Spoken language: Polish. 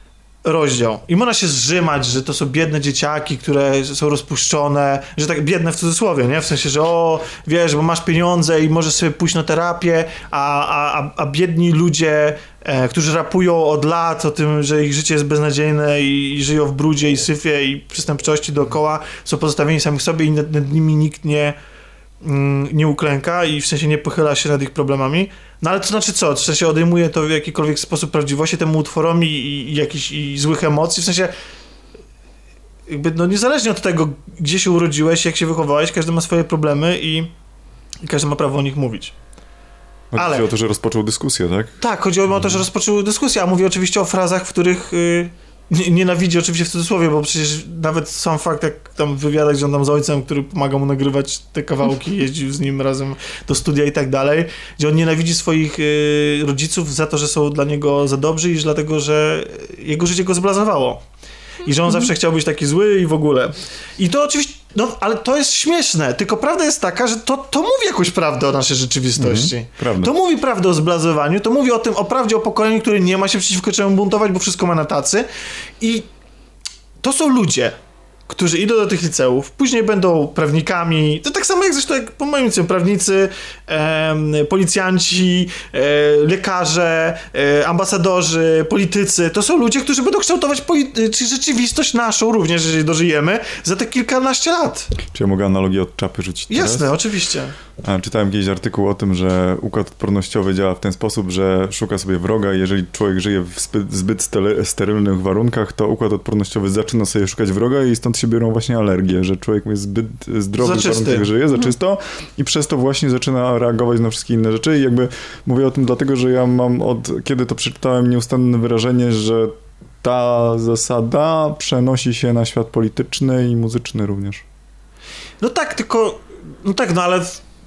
rozdział. I można się zrzymać, że to są biedne dzieciaki, które są rozpuszczone, że tak biedne w cudzysłowie, nie? W sensie, że o, wiesz, bo masz pieniądze i możesz sobie pójść na terapię, a, a, a- biedni ludzie, e, którzy rapują od lat o tym, że ich życie jest beznadziejne i, i żyją w brudzie i syfie i przestępczości dookoła, są pozostawieni samych sobie i nad, nad nimi nikt nie, nie uklęka i w sensie nie pochyla się nad ich problemami. No ale to znaczy co? W sensie odejmuje to w jakikolwiek sposób prawdziwości temu utworowi i, i jakichś i złych emocji, w sensie jakby no niezależnie od tego, gdzie się urodziłeś, jak się wychowałeś, każdy ma swoje problemy i, i każdy ma prawo o nich mówić. Chodzi Ale- o to, że rozpoczął dyskusję, tak? Tak, chodziło o to, że rozpoczął dyskusję, a mówię oczywiście o frazach, w których y, nie- nienawidzi oczywiście w cudzysłowie, bo przecież nawet sam fakt, jak tam w wywiadach, że on tam z ojcem, który pomaga mu nagrywać te kawałki, jeździł z nim razem do studia i tak dalej, gdzie on nienawidzi swoich y, rodziców za to, że są dla niego za dobrzy i dlatego, że jego życie go zblazowało. I że on zawsze chciał być taki zły i w ogóle. I to oczywiście, no ale to jest śmieszne, tylko prawda jest taka, że to, to mówi jakąś prawdę o naszej rzeczywistości. Prawda. To mówi prawdę o zblazowaniu, to mówi o tym, o prawdzie o pokoleniu, które nie ma się przeciwko czemu buntować, bo wszystko ma na tacy. I to są ludzie, którzy idą do tych liceów, później będą prawnikami, to tak samo jak zresztą jak po moim liceum, prawnicy, em, policjanci, e, lekarze, e, ambasadorzy, politycy, to są ludzie, którzy będą kształtować poli- czy rzeczywistość naszą również, jeżeli dożyjemy, za te kilkanaście lat. Czy ja mogę analogię od czapy rzucić teraz? Jasne, oczywiście. A, Czytałem kiedyś artykuł o tym, że układ odpornościowy działa w ten sposób, że szuka sobie wroga i jeżeli człowiek żyje w zbyt, sterylnych warunkach, to układ odpornościowy zaczyna sobie szukać wroga i stąd się biorą właśnie alergie, że człowiek jest zbyt zdrowy w Zaczysty. warunkach żyje, za czysto i przez to właśnie zaczyna reagować na wszystkie inne rzeczy i jakby mówię o tym dlatego, że ja mam od kiedy to przeczytałem nieustanne wyrażenie, że ta zasada przenosi się na świat polityczny i muzyczny również. No tak, tylko, no tak, no ale